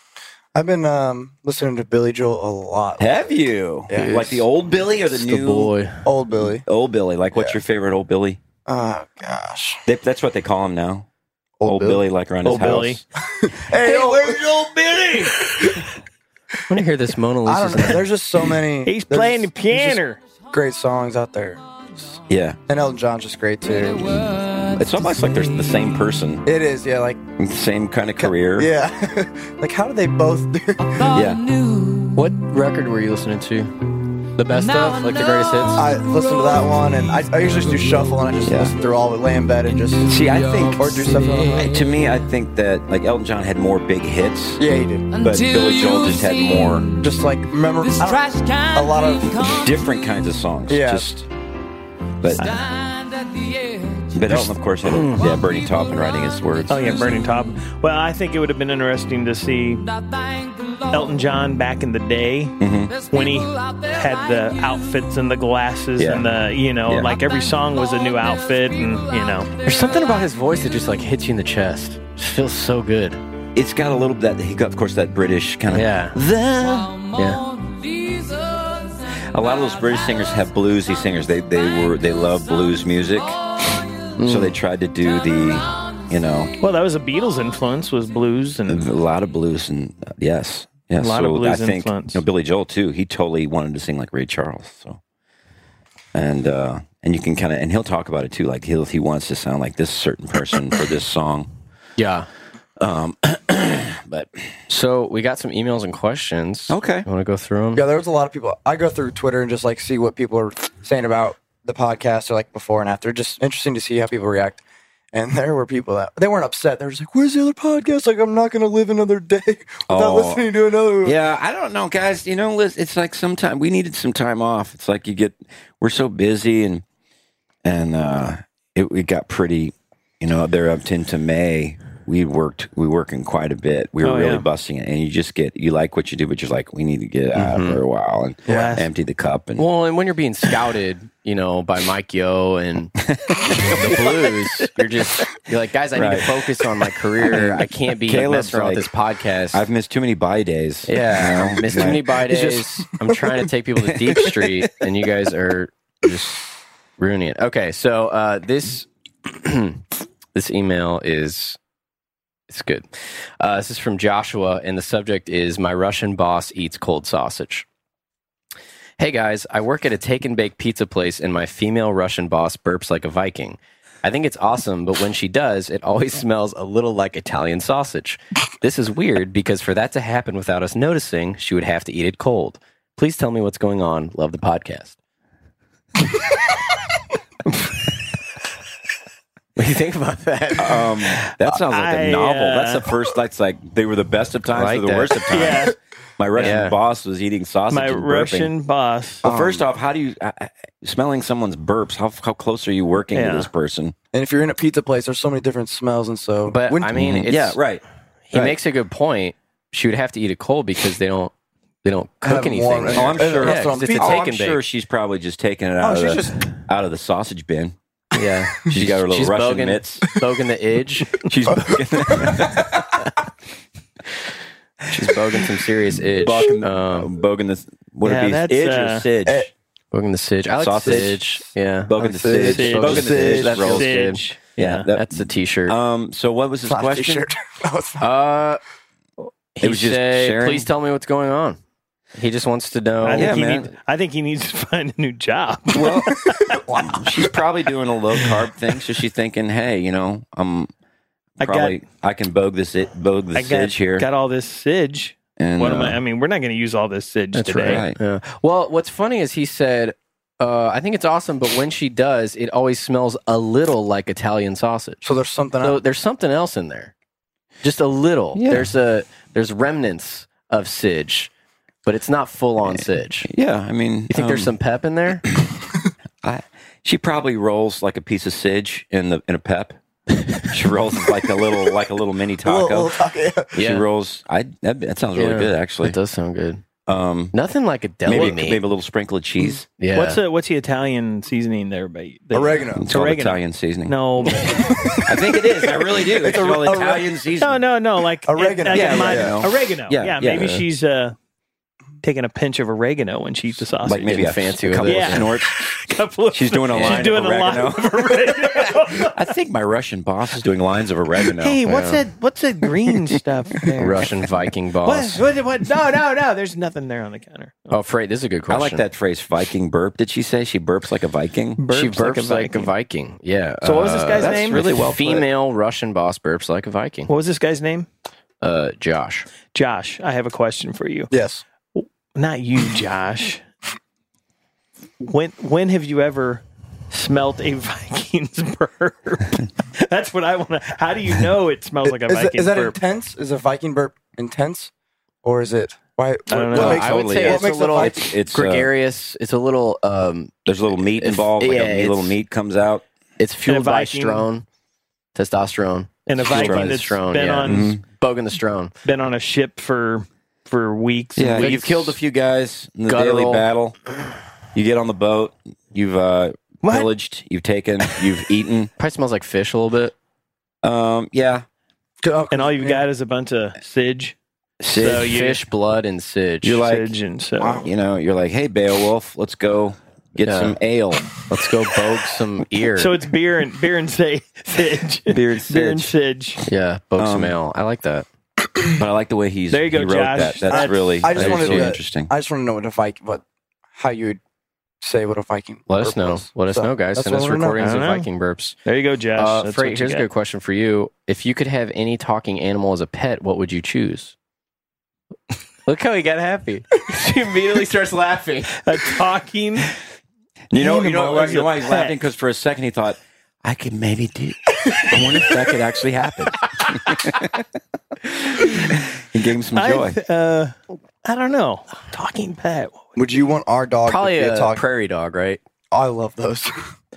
I've been um, listening to Billy Joel a lot. Have you? Yeah. Like the old Billy or the It's new boy. Old Billy. old Billy? Like what's your favorite old Billy? Oh gosh. They, that's what they call him now. Old, Billy. like around Old his house. Billy. Hey, old, old Billy? I want to hear this Mona I don't Lisa. know. There's just so many. He's there's playing the just- there's piano. just Great songs out there, Yeah, and Elton John's just great too. it's almost like they're the same person, It is, yeah, like same kind of career. yeah, like how do they both? yeah. What record were you listening to? The best stuff, like the greatest hits. I listen to that one, and I, I usually just do shuffle, and I just Yeah. listen through all of it, lay in bed, and just See, I think, or do something. I- to me, I think that like Elton John had more big hits, Yeah, he did. but Billy Joel just had more Just like remember I don't- a lot of different kinds of songs. Yeah. Just, but but Elton, of course, had a, yeah, Bernie Taupin writing his words. Oh yeah, Burning Top. Well, I think it would have been interesting to see Elton John back in the day when he had the outfits and the glasses Mm-hmm. Yeah. and the you know Yeah. like every song was a new outfit and you know There's something about his voice that just like hits you in the chest. Just feels so good. It's got a little bit that he got, of course, that British kind of. Yeah. The, Yeah. a lot of those British singers have bluesy singers. They they were they love blues music, so they tried to do the, you know, well that was a Beatles influence was blues a and lot of blues and yes, yes. A lot of so blues I think influence. you know, Billy Joel too. He totally wanted to sing like Ray Charles. So and uh, and you can kind of and he'll talk about it too. Like he'll he wants to sound like this certain person for this song. Yeah. Um, But So we got some emails and questions. Okay. You want to go through them? yeah, there was a lot of people. I go through Twitter and just like see what people are saying about the podcast or like before and after. Just interesting to see how people react. And there were people that they weren't upset. They were just like, "Where's the other podcast? Like, I'm not going to live another day without Oh. listening to another." one." yeah, I don't know, guys. You know, Liz, it's like sometime we needed some time off. It's like you get we're so busy and and uh, it we got pretty. You know, there up to into May. We worked. We working quite a bit. We were Oh, really yeah. busting it, and you just get you like what you do, but you're like, we need to get out for a while and Yeah. empty the cup and Mm-hmm. Well, and when you're being scouted, you know, by Mike Yo and the Blues, you're just you're like, guys, I need Right. to focus on my career. I can't be Caleb's messing around like, with this podcast. I've missed too many buy days. yeah, You know? missed too many buy days. It's I'm trying to take people to Deep Street, and you guys are just ruining it. Okay, so uh, this this email is it's good. Uh, this is from Joshua, and the subject is my Russian boss eats cold sausage. Hey guys, I work at a take and bake pizza place, and my female Russian boss burps like a Viking. I think it's awesome, but when she does, it always smells a little like Italian sausage. This is weird because for that to happen without us noticing, she would have to eat it cold. Please tell me what's going on. Love the podcast. what do you think about that? Um, that sounds like a I, novel. uh, that's the first. That's like they were the best of times like or the that. worst of times. yeah My Russian Yeah. boss was eating sausage. My and burping. Oh, Russian boss. Well, first off, how do you I, I- smelling someone's burps? How how close are you working Yeah. to this person? And if you're in a pizza place, there's so many different smells, and so. But Wouldn't- I mean, it's, yeah, right. He right. makes a good point. She would have to eat it cold because they don't they don't cook Have anything. warm- Oh, I'm Yeah, sure. that's what I'm Oh, thinking. I'm Take and sure bake. she's probably just taking it Oh, out of she's the just out of the sausage bin. Yeah, She's got her little she's Russian bogan, mitts. bogan the edge. She's bogging, She's bogan some serious edge. bogging, the- Um, bogging the what Yeah, it that's, be? Itch uh, or sidge? eh, bogan the sidge. I like Sausage. the sidge. Yeah, Bogan the Sidge. sidge. Sidge. Bogan the Sidge. sidge. That rolls. Sidge. Sidge. Yeah, Yeah, that- that's the t-shirt. Um. So what was his it's not a question? t-shirt. No, it's not. Uh, he It was just said, sharing? "Please tell me what's going on." He just wants to know. I think, yeah, he man. needs, I think he needs to find a new job. Well, she's probably doing a low carb thing, so she's thinking, "Hey, you know, I'm I got- probably I can bog this it bog the I got, sidge here." got all this sidge. and, What am uh, I? I mean, we're not going to use all this sidge today. right. Yeah. Well, what's funny is he said, uh, "I think it's awesome," but when she does, it always smells a little like Italian sausage. So there's something. So else. there's something else in there, just a little. Yeah. There's a there's remnants of sidge, but it's not full Eh, on sidge. Yeah, I mean, um, You think there's um, some pep in there? I, she probably rolls like a piece of sidge in the in a pep. she rolls like a little like a little mini A taco. little- little taco, yeah. She rolls. I that, that sounds really Yeah. good actually. It does sound good. Um, Nothing like a deli maybe meat. maybe a little sprinkle of cheese. yeah. What's the what's the Italian seasoning there? By the, Oregano. It's called Oregano. Italian seasoning. No, I think it is. I really do. It's, called a- Italian seasoning. no, no, no. Like Oregano. like Yeah, in my- yeah, yeah. oregano. Yeah, Yeah, yeah. maybe she's uh, taking a pinch of oregano when she eats the sausage. Like maybe Getting a fancy fancy, a with couple it. of Yeah. snorts. couple of- She's doing a line She's doing of a line oregano. of oregano. I think my Russian boss is doing lines of oregano. hey, what's that? What's that green stuff there? Russian Viking What, boss. what? What? No, no, no. There's nothing there on the counter. Oh, Freight, this is a good I question. like that phrase Viking burp. Did she say she burps like a Viking? Burps she like burps a like a Viking. Viking. Yeah. So what was this guy's Uh, that's name? Really well. put. Female Russian boss burps like a Viking. What was this guy's name? Uh, Josh. Josh. I have a question for you. Yes. Not you, Josh. when when have you ever smelt a Viking's burp? That's what I want to. How do you know it smells like a is, that, Viking's is that burp? intense? Is a Viking burp intense, or is it why? I don't what know. makes- I would totally say is. What it's a makes a little Viking- it's It's, uh, gregarious. it's a little. Um, There's a little meat If- involved. like yeah, a little it's- meat comes out. it's fueled by Viking- strone, testosterone, And a It's fueled by Viking the that's strone, been yeah. on Mm-hmm. bogan the strone. been on a ship for for weeks. and Yeah, weeks. you've killed a few guys in the Guttural. daily battle. You get on the boat. You've uh, What? pillaged. You've taken. You've eaten. Probably smells like fish a little bit. Um, yeah, Oh, and all you've got is a bunch of sidge. Sid, So you- Fish, blood, and sidge. You're like- sidge and so you know, you're like, hey, Beowulf, let's go get Yeah. some ale. Let's go bog some ear. so it's beer and beer and say sidge. Beer and Beer and sidge. sidge. yeah, bog some Um, ale. I like that. But I like the way he's. There you go, he wrote Josh. That. That's, That's- really. I just that's wanted really to- interesting. I just want to know what a Viking, what how you would say what a Viking. Let us burp know. was. Let us So, know, guys. that's Send what us I wanna know. recordings I of don't know. Viking burps. There you go, Josh. Uh, That's Freight, what you here's a got. good question for you. If you could have any talking animal as a pet, what would you choose? Look how he got happy. he immediately starts laughing. a talking. You know, you Animal know, why- is you know a why he's pet. laughing? Because for a second he thought, I could maybe do. I wonder if that could actually happen. he gave him some joy. I, uh, I don't know. Talking pet. Would you want our dog? Probably to be a, a, talk- prairie dog, right? I love those.